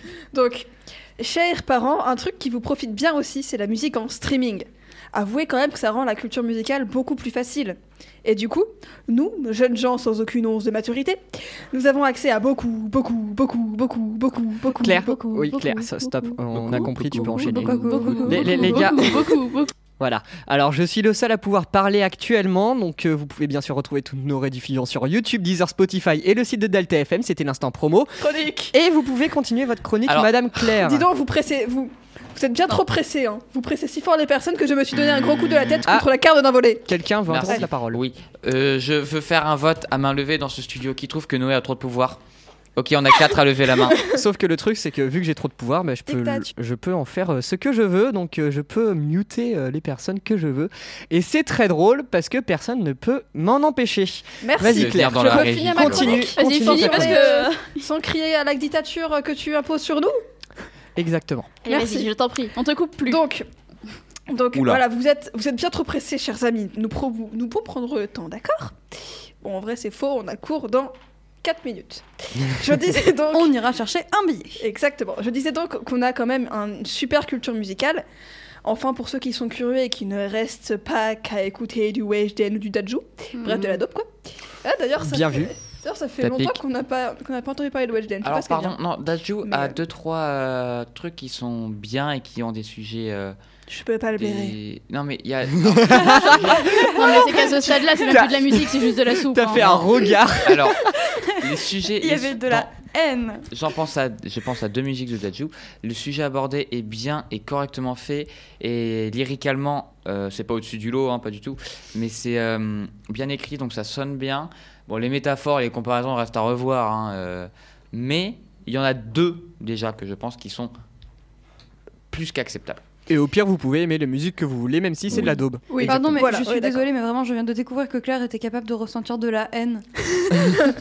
Donc, chers parents, un truc qui vous profite bien aussi, c'est la musique en streaming. Avouez quand même que ça rend la culture musicale beaucoup plus facile. Et du coup, nous, jeunes gens sans aucune once de maturité, nous avons accès à beaucoup, beaucoup, beaucoup, beaucoup, beaucoup, beaucoup. Claire, beaucoup, oui, beaucoup, Claire, ça- stop, beaucoup. on a compris, tu peux enchaîner. Les- les- Les, les gars. Beaucoup, beaucoup. Voilà. Alors, je suis le seul à pouvoir parler actuellement. Donc, euh, vous pouvez bien sûr retrouver toutes nos rediffusions sur YouTube, Deezer, Spotify et le site de Delta FM. C'était l'instant promo. Chronique Et vous pouvez continuer votre chronique, Alors- Madame Claire. Dis donc, vous pressez, vous, vous êtes bien trop pressé, hein. Vous pressez si fort les personnes que je me suis donné un gros coup de la tête Ah. contre la carte d'un volet. Quelqu'un veut Merci. entendre la parole. Oui, Euh, je veux faire un vote à main levée dans ce studio qui trouve que Noé a trop de pouvoir. Ok, on a 4 à lever la main. Sauf que le truc, c'est que vu que j'ai trop de pouvoir, bah, je, peux, Dictature. je peux en faire euh, ce que je veux. Donc, euh, je peux muter euh, les personnes que je veux. Et c'est très drôle parce que personne ne peut m'en empêcher. Merci. Vas-y, Je vais Claire, venir dans je la peux régie. finir ma Continue. chronique Vas-y, continue finis ta parce chronique. que. Sans crier à la dictature que tu imposes sur nous. Exactement. Allez, Merci. Vas-y, je t'en prie. On te coupe plus. Donc, donc Oula. voilà, vous êtes, vous êtes bien trop pressés, chers amis. Nous, pro- vous- nous pour prendre le temps, d'accord Bon, en vrai, c'est faux, on a cours dans 4 minutes. Je disais donc. On ira chercher un billet. Exactement. Je disais donc qu'on a quand même un- une super culture musicale. Enfin, pour ceux qui sont curieux et qui ne restent pas qu'à écouter du Weshden ou du Dajou, bref, de la dope, quoi. Ah, d'ailleurs, ça Bien fait, vu. d'ailleurs, ça fait Ça longtemps pique. qu'on n'a pas, qu'on n'a pas entendu parler de Weshden. Alors, pardon, bien. non, Dajou Mais, a euh, 2-3 trucs qui sont bien et qui ont des sujets. euh, Je peux pas le blairer. des- Non, mais il y a. Non, mais c'est qu'à ce stade-là, c'est même plus de la musique, c'est juste de la soupe. T'as hein. fait un regard. Alors, les sujets. Il y les avait su- de la dans- haine. J'en pense à, je pense à deux musiques de Dajou. Le sujet abordé est bien et correctement fait et lyricalement, euh, c'est pas au-dessus du lot, hein, pas du tout, mais c'est euh, bien écrit donc ça sonne bien. Bon, les métaphores, les comparaisons restent à revoir, hein, euh, mais il y en a deux déjà que je pense qui sont plus qu'acceptables. Et au pire, vous pouvez aimer la musique que vous voulez, même si c'est de la daube. Oui, Pardon, mais Voilà, je suis ouais, d'accord. désolée, mais vraiment, je viens de découvrir que Claire était capable de ressentir de la haine.